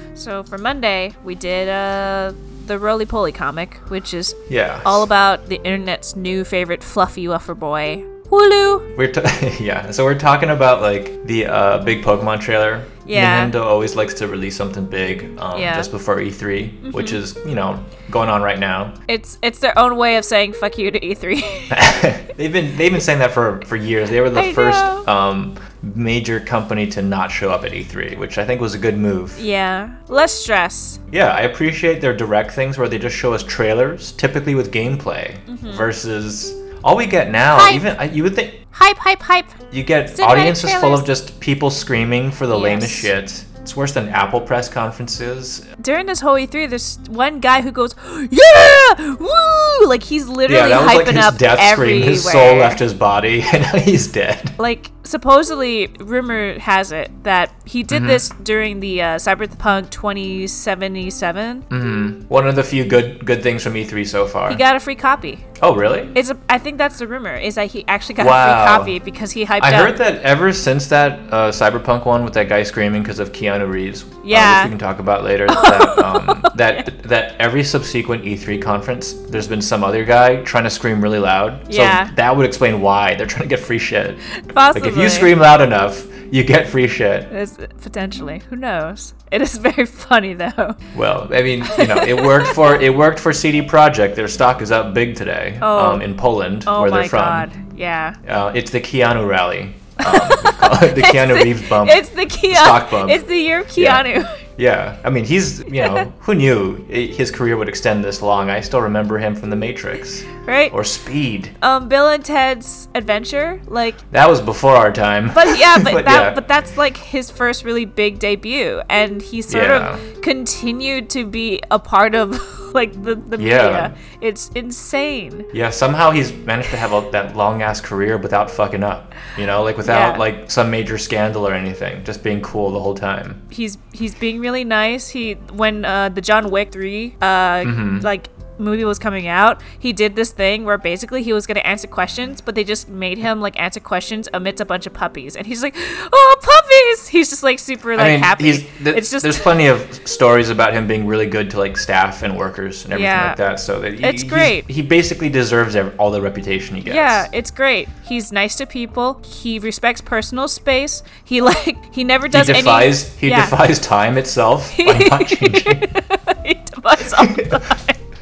So for Monday, we did uh the roly poly comic, which is Yeah. all about the internet's new favorite fluffy wuffer boy, Wooloo. We're t- yeah, so we're talking about like the uh, big Pokemon trailer. Yeah. Nintendo always likes to release something big um, Yeah. Mm-hmm. just before E3, which is you know going on right now. It's it's their own way of saying fuck you to E E3. they've been they've been saying that for for years. They were the I first know. um, major company to not show up at E3, which I think was a good move. yeah. Less stress. Yeah, I appreciate their direct things where they just show us trailers, typically with gameplay, Mm-hmm. versus all we get now. Hype. Even I- you would think Hype, hype, hype. You get Cinematic audiences full of trailers. just people screaming for the Yes. lamest shit. It's worse than Apple press conferences. During this whole E3, there's one guy who goes, yeah, woo! Like he's literally hyping up everywhere. His soul left his body, and now he's dead. like supposedly rumor has it that he Mm-hmm. did this during the uh, cyberpunk 2077 One of the few good good things from E3 so far. he got a free copy oh, really? it's a, i think that's the rumor is that he actually got Wow. a free copy because he hyped I up heard that ever since that uh, Cyberpunk one with that guy screaming because of Keanu Reeves, uh, Yeah. which we can talk about later, that, um, that that every subsequent E3 conference, there's been some other guy trying to scream really loud. Yeah. So that would explain why they're trying to get free shit. possibly Like if you scream loud enough, you get free shit. It's- potentially who knows it is very funny though Well, I mean, you know, it worked for it worked for CD Projekt. Their stock is up big today Oh. um, in Poland, oh where my they're from. god yeah Uh, it's the Keanu rally, um, we call it the Keanu Reeves bump. it's the Stock bump. keanu it's the year of Yeah. keanu Yeah, I mean, he's you know, who knew i- his career would extend this long? I still remember him from The Matrix right or Speed. um bill and ted's adventure like That was before our time. But yeah, but, that yeah. but that's like his first really big debut, and he sort Yeah. of continued to be a part of like the, the Yeah. media. It's insane. Yeah, somehow he's managed to have a, that long ass career without fucking up. You know, like without Yeah. like some major scandal or anything, just being cool the whole time. He's he's being really nice. He when uh, the John Wick three uh, Mm-hmm. like movie was coming out, he did this thing where basically he was gonna answer questions, but they just made him like answer questions amidst a bunch of puppies, and he's like, oh puppies! He's just like super like I mean, happy. he's th- it's just there's plenty of stories about him being really good to like staff and workers and everything Yeah. like that. So that he- It's he's- great. He basically deserves ev- all the reputation he gets. Yeah, it's great. He's nice to people. He respects personal space. He like he never he does defies any. he yeah. defies time itself by not changing. he defies all the time.